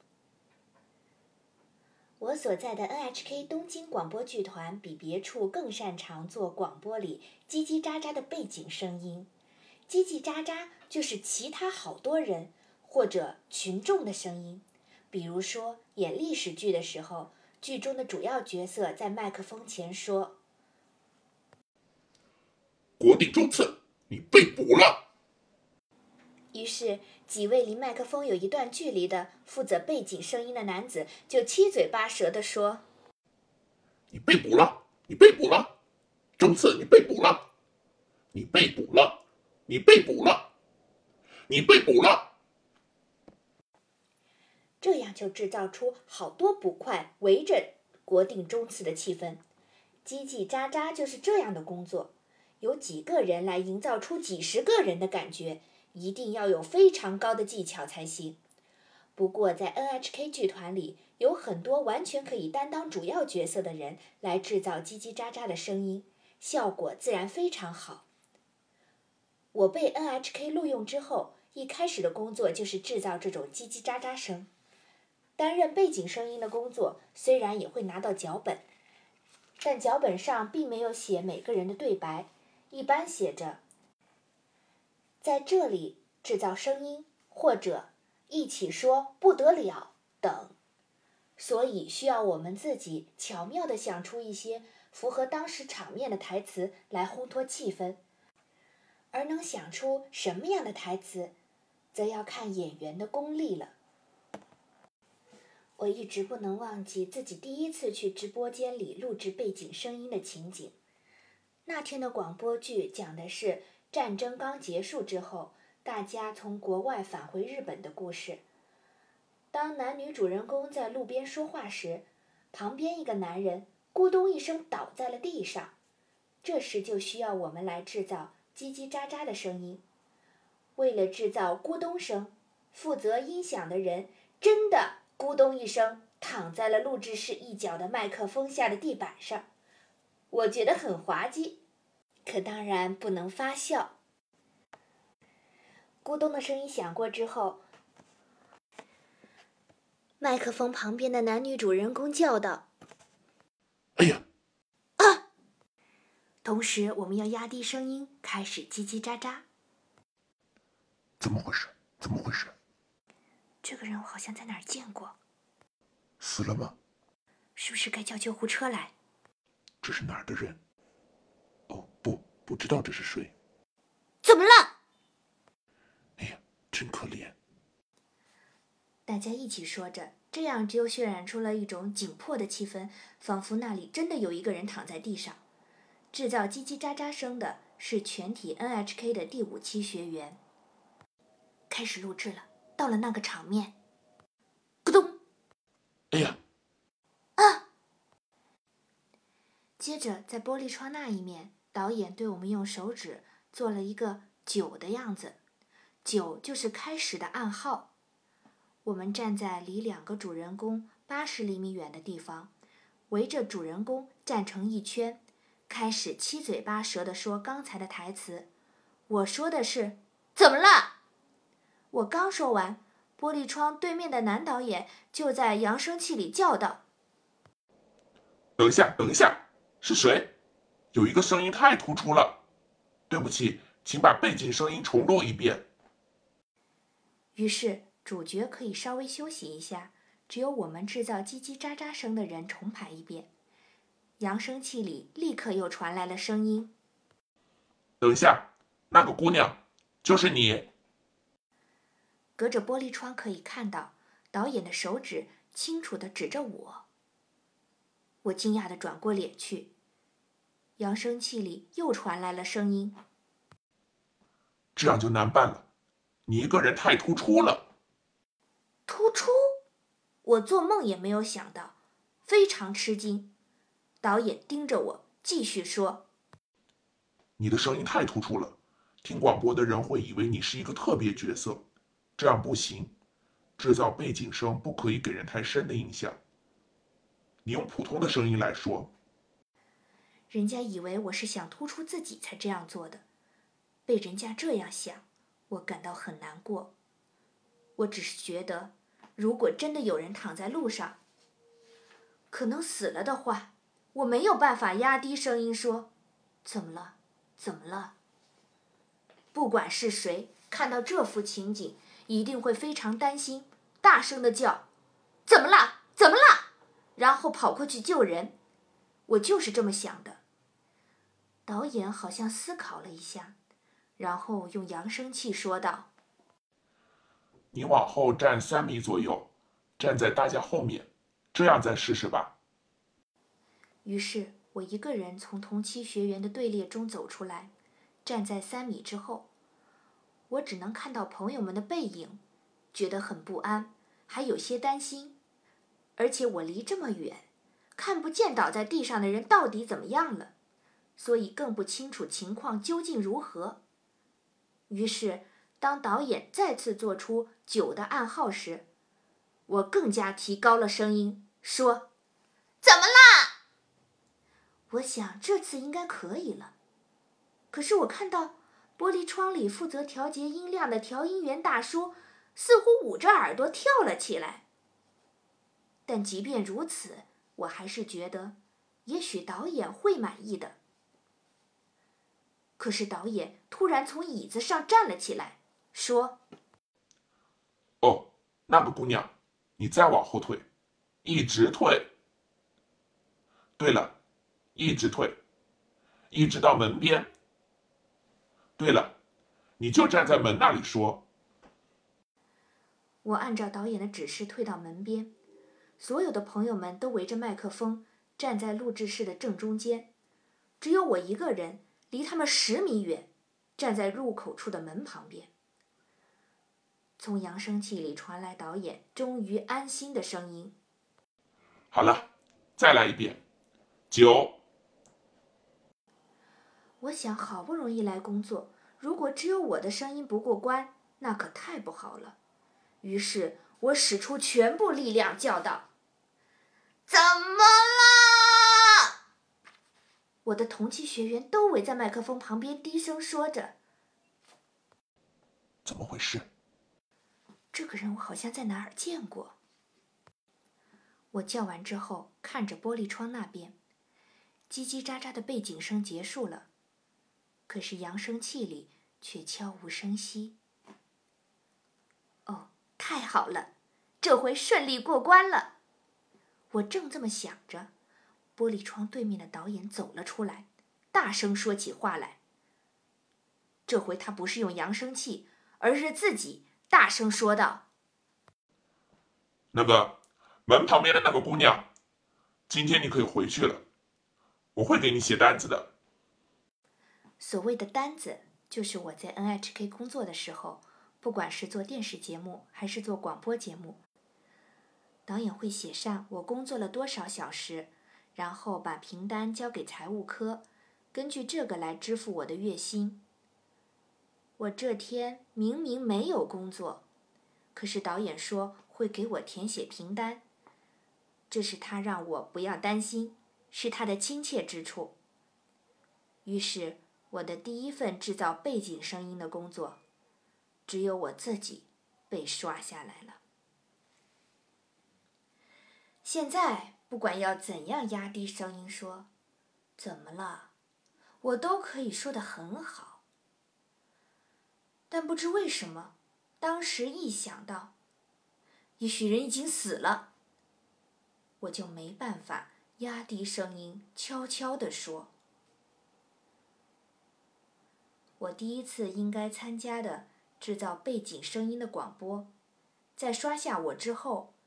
我所在的 NHK 东京广播剧团比别处更擅长做广播里叽叽喳喳的背景声音。叽叽喳喳就是其他好多人或者群众的声音。比如说演历史剧的时候，剧中的主要角色在麦克风前说：“国定中次，你被捕了。”于是。几位离麦克风有一段距离的负责背景声音的男子就七嘴八舌地说：“你被捕了，你被捕了，中次你被捕了，你被捕了，你被捕了，你被捕了。”这样就制造出好多捕快围着国定中次的气氛。叽叽喳喳就是这样的工作，有几个人来营造出几十个人的感觉。一定要有非常高的技巧才行。不过，在 NHK 剧团里，有很多完全可以担当主要角色的人来制造叽叽喳喳的声音，效果自然非常好。我被 NHK 录用之后，一开始的工作就是制造这种叽叽喳喳声。担任背景声音的工作，虽然也会拿到脚本，但脚本上并没有写每个人的对白，一般写着。在这里制造声音，或者一起说“不得了”等，所以需要我们自己巧妙地想出一些符合当时场面的台词来烘托气氛。而能想出什么样的台词，则要看演员的功力了。我一直不能忘记自己第一次去直播间里录制背景声音的情景。那天的广播剧讲的是。战争刚结束之后，大家从国外返回日本的故事。当男女主人公在路边说话时，旁边一个男人咕咚一声倒在了地上，这时就需要我们来制造叽叽喳喳的声音。为了制造咕咚声，负责音响的人真的咕咚一声躺在了录制室一角的麦克风下的地板上，我觉得很滑稽。可当然不能发笑。咕咚的声音响过之后，麦克风旁边的男女主人公叫道：“哎呀！”啊！同时，我们要压低声音，开始叽叽喳喳。怎么回事？怎么回事？这个人我好像在哪儿见过。死了吗？是不是该叫救护车来？这是哪儿的人？不不知道这是谁？怎么了？哎呀，真可怜！大家一起说着，这样就渲染出了一种紧迫的气氛，仿佛那里真的有一个人躺在地上。制造叽叽喳喳声的是全体 NHK 的第五期学员。开始录制了，到了那个场面，咕咚！哎呀！啊！接着在玻璃窗那一面。导演对我们用手指做了一个九的样子，九就是开始的暗号。我们站在离两个主人公八十厘米远的地方，围着主人公站成一圈，开始七嘴八舌地说刚才的台词。我说的是“怎么了？”我刚说完，玻璃窗对面的男导演就在扬声器里叫道：“等一下，等一下，是谁？”有一个声音太突出了，对不起，请把背景声音重录一遍。于是主角可以稍微休息一下，只有我们制造叽叽喳喳声的人重排一遍。扬声器里立刻又传来了声音：“等一下，那个姑娘就是你。”隔着玻璃窗可以看到导演的手指清楚地指着我。我惊讶地转过脸去。扬声器里又传来了声音：“这样就难办了，你一个人太突出了。”突出？我做梦也没有想到，非常吃惊。导演盯着我，继续说：“你的声音太突出了，听广播的人会以为你是一个特别角色，这样不行。制造背景声不可以给人太深的印象。你用普通的声音来说。”人家以为我是想突出自己才这样做的，被人家这样想，我感到很难过。我只是觉得，如果真的有人躺在路上，可能死了的话，我没有办法压低声音说：“怎么了？怎么了？”不管是谁看到这幅情景，一定会非常担心，大声的叫：“怎么了？怎么了？”然后跑过去救人。我就是这么想的。导演好像思考了一下，然后用扬声器说道：“你往后站三米左右，站在大家后面，这样再试试吧。”于是我一个人从同期学员的队列中走出来，站在三米之后。我只能看到朋友们的背影，觉得很不安，还有些担心。而且我离这么远，看不见倒在地上的人到底怎么样了。所以更不清楚情况究竟如何。于是，当导演再次做出九的暗号时，我更加提高了声音说：“怎么啦？”我想这次应该可以了。可是我看到玻璃窗里负责调节音量的调音员大叔似乎捂着耳朵跳了起来。但即便如此，我还是觉得，也许导演会满意的。可是导演突然从椅子上站了起来，说：“哦，那个姑娘，你再往后退，一直退。对了，一直退，一直到门边。对了，你就站在门那里说。”我按照导演的指示退到门边，所有的朋友们都围着麦克风站在录制室的正中间，只有我一个人。离他们十米远，站在入口处的门旁边。从扬声器里传来导演终于安心的声音：“好了，再来一遍，九。”我想，好不容易来工作，如果只有我的声音不过关，那可太不好了。于是我使出全部力量叫道：“怎么了？”我的同期学员都围在麦克风旁边，低声说着：“怎么回事？”这个人我好像在哪儿见过。我叫完之后，看着玻璃窗那边，叽叽喳喳的背景声结束了，可是扬声器里却悄无声息。哦，太好了，这回顺利过关了。我正这么想着。玻璃窗对面的导演走了出来，大声说起话来。这回他不是用扬声器，而是自己大声说道：“那个门旁边的那个姑娘，今天你可以回去了，我会给你写单子的。”所谓的单子，就是我在 NHK 工作的时候，不管是做电视节目还是做广播节目，导演会写上我工作了多少小时。然后把凭单交给财务科，根据这个来支付我的月薪。我这天明明没有工作，可是导演说会给我填写凭单，这是他让我不要担心，是他的亲切之处。于是我的第一份制造背景声音的工作，只有我自己被刷下来了。现在。不管要怎样压低声音说，怎么了，我都可以说的很好。但不知为什么，当时一想到，也许人已经死了，我就没办法压低声音悄悄地说。我第一次应该参加的制造背景声音的广播，在刷下我之后。